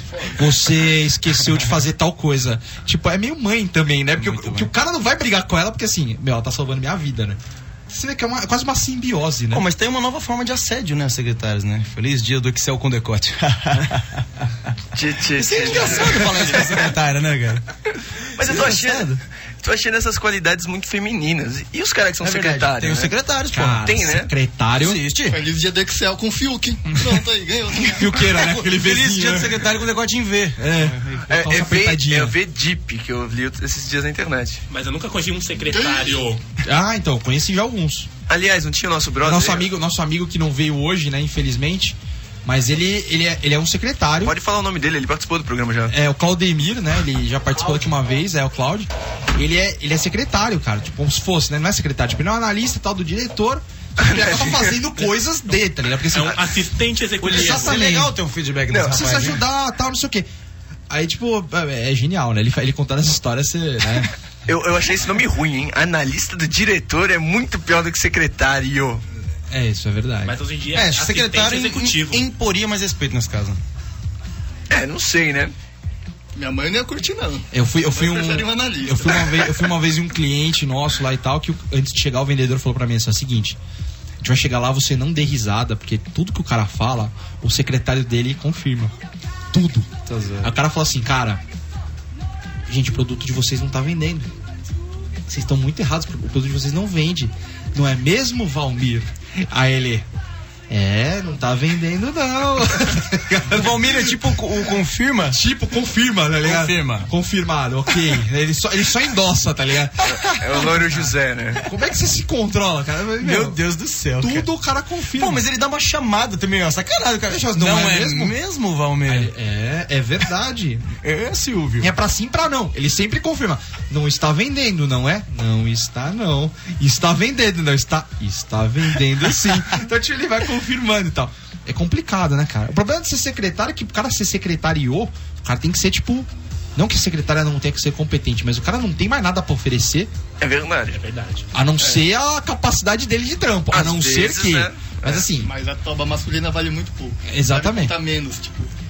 você esqueceu de fazer tal coisa. Tipo, é meio mãe também, né? Porque o, que o cara não vai brigar com ela, porque assim, meu, ela tá salvando minha vida, né? Você vê que é uma- quase uma simbiose, né? Bom, mas tem uma nova forma de assédio, né, secretários, né? Feliz dia do Excel com decote. Tchê, tchê, Isso é tchê. engraçado falar isso pra secretária, né, cara? Mas eu tô achando, Engraçado. tô achando essas qualidades muito femininas. E os caras que são É verdade, secretários? Tem os né? secretários, pô. Cara, tem, né? Secretário. Existe. Feliz dia do Excel com o Fiuk. Pronto aí, ganhou. Filqueira, né? Aquele Feliz vizinho, dia do né? secretário com decote em V. É, É, falta é, uma v, apertadinha. é V Deep que eu li esses dias na internet. Mas eu nunca conheci um secretário. Ah, então, conheci já alguns. Aliás, não tinha o nosso brother? Nosso amigo, nosso amigo que não veio hoje, né, infelizmente. Mas ele, ele, é, ele é um secretário. Pode falar o nome dele, ele participou do programa já. É o Claudemir, né? Ele já participou da última vez, é o Claudio. Ele é, ele é secretário, cara. Tipo, como se fosse, né? Não é secretário. Tipo, ele é um analista e tal do diretor. Ele acaba fazendo coisas dele, tá ligado? Porque assim, É um assistente executivo. Exatamente. É legal ter um feedback Não, desse precisa rapaz, né? ajudar, tal, não sei o quê. Aí, tipo, é, é genial, né? Ele, fa- ele contando essa história, você, né? Eu, eu achei esse nome ruim, hein? Analista do diretor é muito pior do que secretário. É isso, é verdade. Mas hoje em dia É, assistente secretário im- executivo. im- imporia mais respeito nesse caso. É, não sei, né? Minha mãe não ia curtir, não. Eu fui, eu fui um. Eu prefiro um analista. Eu fui, uma vez, eu fui uma vez em um cliente nosso lá e tal, que o- antes de chegar o vendedor falou pra mim assim, "É o seguinte, a gente vai chegar lá, você não dê risada, porque tudo que o cara fala, o secretário dele confirma. Tudo. Aí o cara falou assim, cara, gente, o produto de vocês não tá vendendo. Vocês estão muito errados, o produto de vocês não vende. Não é mesmo, Valmir? Aí ele. É, não tá vendendo, não. O Valmir é tipo o co- o confirma. tipo, confirma, né? ligado? Confirma. Confirmado, ok. Ele só, ele só endossa, tá ligado? É o Louro José, né? Como é que você se controla, cara? Meu, Meu Deus do céu. cara. tudo o cara confirma. Pô, mas ele dá uma chamada também, ó. Sacanagem, cara. Não é mesmo? Valmir? É, é verdade. É, Silvio. E é pra sim, pra não. Ele sempre confirma. Não está vendendo, não é? Não está, não. Está vendendo, não está? Está vendendo sim. então tipo, ele vai confirmando e tal. É complicado, né, cara? O problema de ser secretário é que o cara ser secretariou, o cara tem que ser, tipo... Não que secretária não tenha que ser competente, mas o cara não tem mais nada pra oferecer É verdade. Verdade. a não ser a capacidade dele de trampo. a Às não vezes, ser que. né? Mas assim, Mas a toba masculina vale muito pouco. Exatamente. Tá menos, tipo.